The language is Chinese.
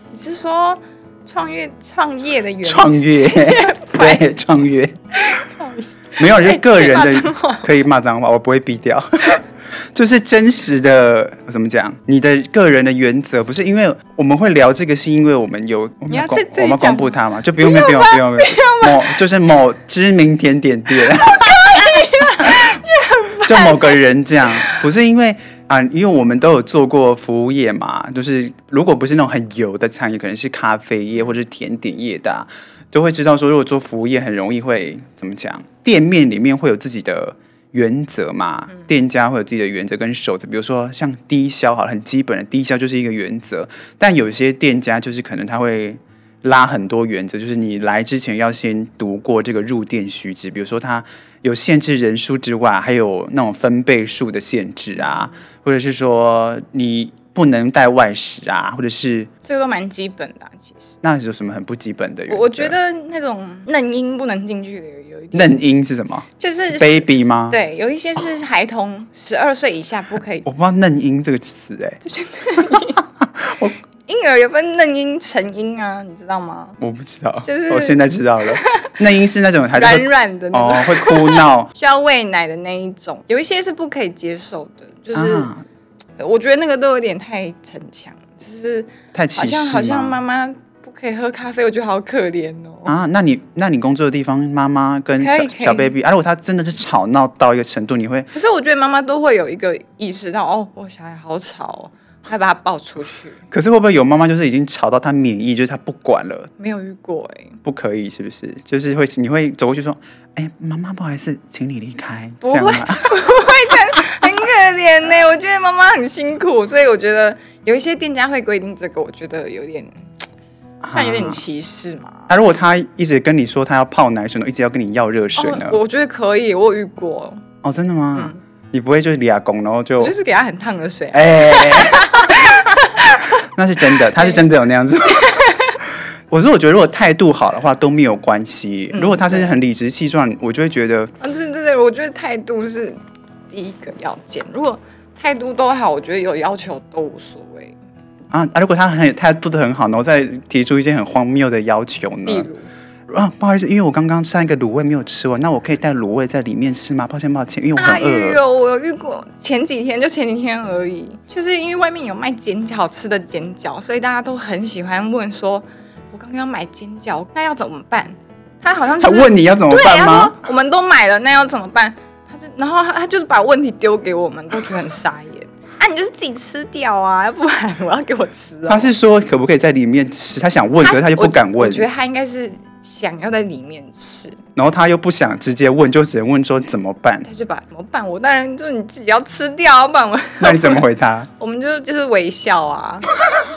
你是说创业创业的原创 业，对，创业，没有，就是个 人哎可以骂的脏话可以骂脏话，我不会逼掉，就是真实的怎么讲，你的个人的原则，不是因为我们会聊这个，是因为我们有我们你要公自自己我们讲公布它嘛，就不用不用不用不用，某就是某知名甜 点店，就某个人这样，不是因为。啊，因为我们都有做过服务业嘛，就是如果不是那种很油的餐饮，可能是咖啡业或者是甜点业的啊、就会知道说，如果做服务业，很容易会怎么讲？店面里面会有自己的原则嘛，嗯店家会有自己的原则跟守则。比如说像低消，好了，很基本的低消就是一个原则，但有些店家就是可能他会。拉很多原则，就是你来之前要先读过这个入店须知，比如说它有限制人数之外，还有那种分贝数的限制啊，嗯或者是说你不能带外食啊，或者是这个都蛮基本的啊、其实那有什么很不基本的原则？啊我我觉得那种嫩婴不能进去的有有一点，嫩婴是什么？就是 baby 吗？，对，有一些是孩童，十二岁以下不可以。我不知道“嫩婴”这个词哎、婴儿有分嫩婴、成婴啊，你知道吗？我不知道，就是我现在知 道了。嫩婴是那种还是软会软的那种，哦会哭闹需要喂奶的那一种，有一些是不可以接受的， 就是、啊，我觉得那个都有点太逞强，就是太好歧视像吗好像妈妈不可以喝咖啡，我觉得好可怜哦。啊，那你那你工作的地方，妈妈跟可小以可以小 baby，啊，如果他真的是吵闹到一个程度，你会可是我觉得妈妈都会有一个意识到，哦，我小孩好吵、哦，还把他抱出去，可是会不会有妈妈就是已经吵到他免疫，就是他不管了，没有遇过哎、不可以，是不是？就是会你会走过去说，哎、妈妈不好意思，请你离开，这不样会吗？很可怜呢、我觉得妈妈很辛苦，所以我觉得有一些店家会规定这个，我觉得有点算有点歧视嘛。 啊，如果他一直跟你说他要泡奶水呢，一直要跟你要热水呢哦，，我觉得可以，我有遇过，哦，真的吗？你不会就是俩公，然后就我就是给他很烫的水啊、哎、 那是真的，他是真的有那样子。 我是我觉得，如果态度好的话都没有关系。如果他是很理直气壮，我就会觉得嗯，对对对，我觉得态度是第一个要件。如果态度都好，我觉得有要求都无所谓。啊啊，如果他很态度的很好，然后再提出一些很荒谬的要求例呢？如，啊，不好意思，因为我刚刚上一个卤味没有吃完，那我可以带卤味在里面吃吗？抱歉抱歉，因为我阿很玉饿。有哎我有遇过，前几天就前几天而已，就是因为外面有卖煎饺吃的煎饺，所以大家都很喜欢问说，我刚刚要买煎饺，那要怎么办？他好像他就是问你要怎么对，啊办他说吗？我们都买了，那要怎么办？他就然后他他就是把问题丢给我们，都觉得很傻眼。 啊，你就是自己吃掉啊，要不然我要给我吃哦。他是说可不可以在里面吃？他想问，可是他又不敢我。问我，觉得他应该是想要在里面吃，然后他又不想直接问，就只能问说怎么 办？他就把怎么办？我当然就是你自己要吃掉啊，不然我那你怎么回他？我们就就是微笑啊，